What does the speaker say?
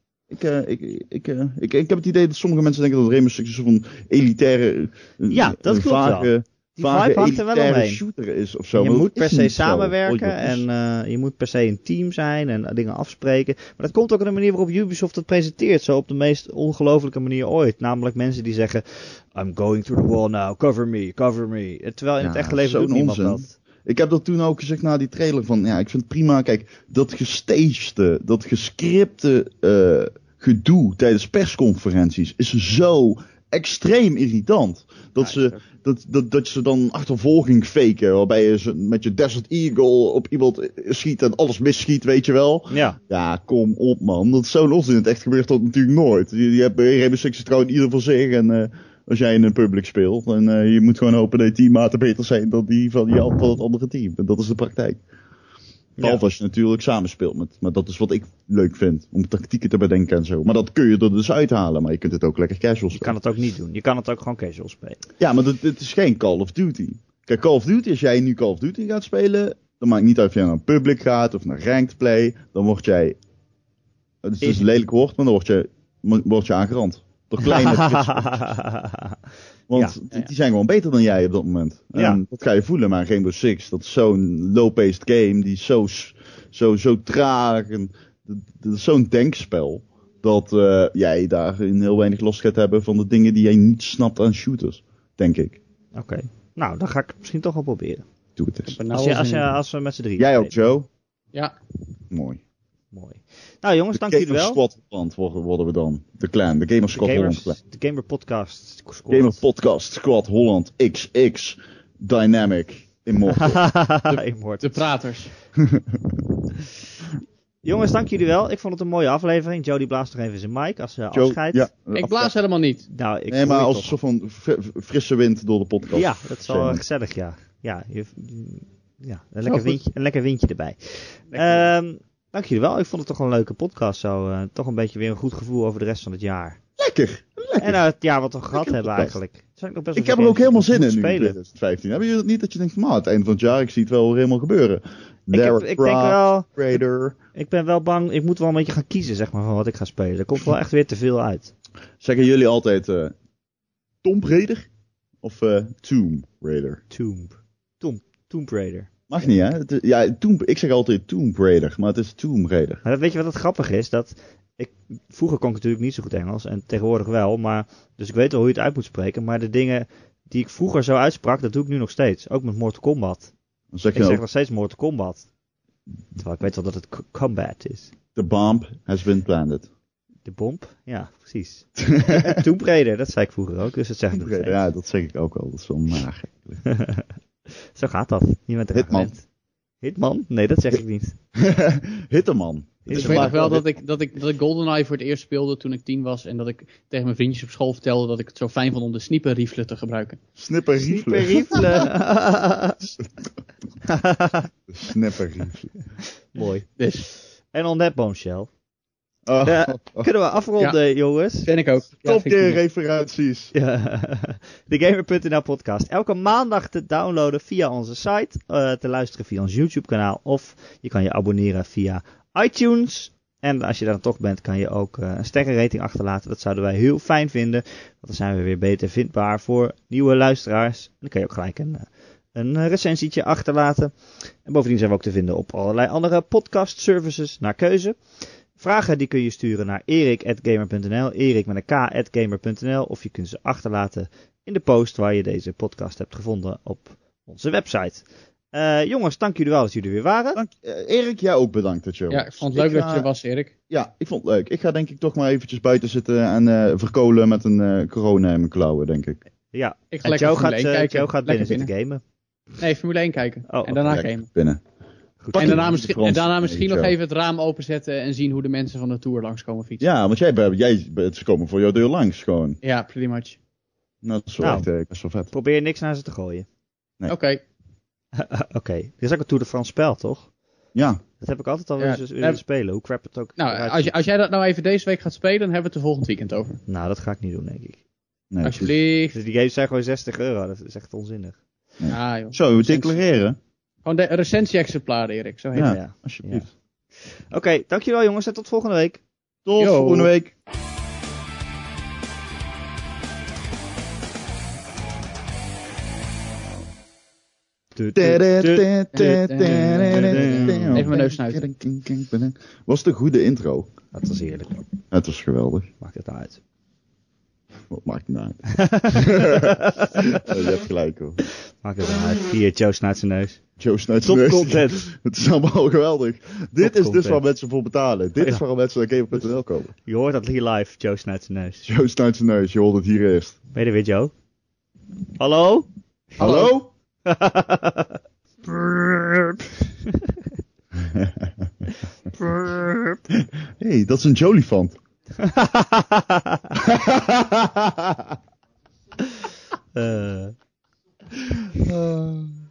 Ik, eh, ik, ik, eh, ik, ik heb het idee dat sommige mensen denken dat Rainbow Six een soort van elitaire, een- Ja, dat klopt wel. Die vibe hangt er wel omheen. shooter is of zo. je moet per se samenwerken en eh, je moet per se een team zijn en dingen afspreken. Maar dat komt ook op de manier waarop Ubisoft het presenteert. Zo op de meest ongelofelijke manier ooit. Namelijk mensen die zeggen: I'm going through the wall now, cover me, cover me. Terwijl in het echte leven doet niemand onzin. dat. Ik heb dat toen ook gezegd na die trailer van, ja, ik vind het prima. Kijk, dat gestagede, dat gescripte eh, gedoe tijdens persconferenties is zo extreem irritant. Dat, Ja, ze, dat, dat, dat ze dan achtervolging faken, waarbij je ze met je Desert Eagle op iemand schiet en alles misschiet, weet je wel. Ja, Ja, kom op man. Dat is zo'n onzin. In het echt gebeurt dat natuurlijk nooit. Je, je hebt bij Rainbow Six trouwens ieder voor zich. En eh, als jij in een public speelt, en eh, je moet gewoon hopen dat je teammaten beter zijn dan die van, die, van het andere team. En dat is de praktijk. Behalve Ja. als je natuurlijk samen speelt met. Maar dat is wat ik leuk vind. Om tactieken te bedenken en zo. Maar dat kun je er dus uithalen. Maar je kunt het ook lekker casual je spelen. kan het ook niet doen. Je kan het ook gewoon casual spelen. Ja, maar dit, dit is geen Call of Duty. Kijk, Call of Duty, als jij nu Call of Duty gaat spelen, dan maakt niet uit of jij naar public gaat of naar ranked play, dan word jij, het is dus lelijk woord, maar dan word je, word je aangerand. Door kleine Want Ja, die- ja. die zijn gewoon beter dan jij op dat moment. En Ja. dat ga je voelen, maar Rainbow Six, dat is zo'n low-paced game, die is zo, zo, zo traag. En, dat, is zo'n denkspel, dat eh, jij daarin heel weinig last gaat hebben van de dingen die jij niet snapt aan shooters, denk ik. Oké. Nou, dan ga ik het misschien toch wel proberen. Doe het eens. Maar nou Als, je, al als, je, als we met z'n drie Jij ook, Joe? Ja, Mooi. Mooi. Nou jongens, dank jullie Gamer wel. Squad Holland worden, worden we dan. De clan, de Gamer De, Squad Holland clan. de Gamer Podcast. squad. Gamer Podcast Squad Holland XX Dynamic Immortal. Immortal. de praters. Jongens, dank jullie wel. Ik vond het een mooie aflevering. Joe die blaast nog even zijn mic als uh, Joe, afscheid. ja, Ik blaas helemaal niet. Nou, ik Nee, maar als een soort van fri- frisse wind door de podcast. Ja, dat is wel gezellig, ja. Ja, je, ja een, lekker windje, een lekker windje erbij. Lekker. Ehm, dank jullie wel. Ik vond het toch een leuke podcast. Zo, eh, toch een beetje weer een goed gevoel over de rest van het jaar. Lekker. lekker. En nou, het jaar wat we gehad Lekker hebben podcast. eigenlijk. Zijn nog best ik heb er ook helemaal zin in nu moet in 2015. Hebben jullie het niet dat je denkt van, aan het einde van het jaar, ik zie het wel helemaal gebeuren. Ik, heb, ik denk wel, Raider. ik ben wel bang, ik moet wel een beetje gaan kiezen zeg maar, van wat ik ga spelen. Er komt wel echt weer te veel uit. Zeggen jullie altijd eh Tomb Raider? Of eh, Tomb Raider? Tomb. Tomb. Tomb Raider. Mag niet, hè? Het is- ja, Tomb, ik zeg altijd Tomb Raider, maar het is Tomb Raider. Maar weet je wat het grappig is? Dat ik, vroeger kon ik natuurlijk niet zo goed Engels en tegenwoordig wel. Maar, dus ik weet wel hoe je het uit moet spreken. Maar de dingen die ik vroeger zo uitsprak, dat doe ik nu nog steeds. Ook met Mortal Kombat. Dan zeg Ik je zeg ook, nog steeds Mortal Kombat. Terwijl ik weet wel dat het combat is. the bomb has been planted. De bomp? Ja, precies. Tomb Raider, dat zei ik vroeger ook. Dus dat zeg ik nog steeds. Ja, dat zeg ik ook al. Dat is wel naar. Zo gaat dat. Je bent Hitman. Hitman? Nee, dat zeg ik niet. Hitterman. Dus ik weet nog wel dat ik, dat, ik, dat ik GoldenEye voor het eerst speelde toen ik tien was. En dat ik tegen mijn vriendjes op school vertelde dat ik het zo fijn vond om de sniperrifle te gebruiken. Snipper Super Riefle. riefle. Snipper Riefle. Mooi. Dus, En on that bombshell. Oh, Ja. Kunnen we afronden, jongens? ben ik ook. Ja, top vind ik keer mooi. referenties. Ja. De Gamer.nl podcast. Elke maandag te downloaden via onze site. eh, te luisteren via ons YouTube kanaal. Of je kan je abonneren via iTunes. En als je daar dan toch bent, kan je ook eh, een sterrenrating achterlaten. Dat zouden wij heel fijn vinden. Want dan zijn we weer beter vindbaar voor nieuwe luisteraars. En dan kan je ook gelijk een, eh, een recensietje achterlaten. En bovendien zijn we ook te vinden op allerlei andere podcast services naar keuze. Vragen die kun je sturen naar erik.gamer.nl, erik met een k.gamer.nl of je kunt ze achterlaten in de post waar je deze podcast hebt gevonden op onze website. Eh, jongens, dank jullie wel dat jullie er weer waren. Dank, eh, Erik, jij ook bedankt dat je Ja, ik vond het leuk dat ga- je er was, Erik. Ja, ik vond het leuk. Ik ga denk ik toch maar eventjes buiten zitten en eh, verkolen met een eh, corona in mijn klauwen, denk ik. Ja, Ik ga en lekker Joe gaat, 1 kijken. Joe gaat binnen zitten gamen. Nee, Formule 1 kijken. Oh, en daarna gamen. Binnen. Goed. En daarna misschien, en daarna misschien nog even het raam openzetten en zien hoe de mensen van de Tour langskomen fietsen. Ja, want jij, bent- jij, ze komen voor jouw deur langs gewoon. Ja, pretty much. Nou, dat is wel Nou. echt best wel vet. Probeer niks naar ze te gooien. Nee. Oké. Oké, dit is ook een Tour de France spel, toch? Ja, Dat heb ik altijd al Ja, eens willen heb- spelen, hoe crap het ook Nou, als, je, als jij dat nou even deze week gaat spelen, dan hebben we het er volgend weekend over. Nou, dat ga ik niet doen, denk ik. nee, Alsjeblieft. Dus die games zijn gewoon 60 euro, dat is echt onzinnig. Ah, joh. Zo, we declareren. Gewoon de recensie-exemplaar, Erik. Zo heet Ja, het. Ja. alsjeblieft. Oké, dankjewel jongens en tot volgende week. Tot Yo. volgende week. Even mijn neus snuiten. Was het een goede intro? Dat was heerlijk. Het was geweldig. Maakt het uit. Wat maakt het nou uit? Je hebt gelijk hoor. Maakt het nou uit. Hier, Joe snijdt zijn neus. Joe Top zijn neus. content. Het is allemaal geweldig. Dit is dus waar mensen voor betalen. Dit is Ja. waarom mensen naar Gamer.nl komen. Je hoort dat hier live. Joe snijdt zijn neus. Joe snijdt zijn neus. Je hoort het hier eerst. Ben je er weer, Joe? Hallo? Hallo? Hé, hey, dat is een Jolifant. uh,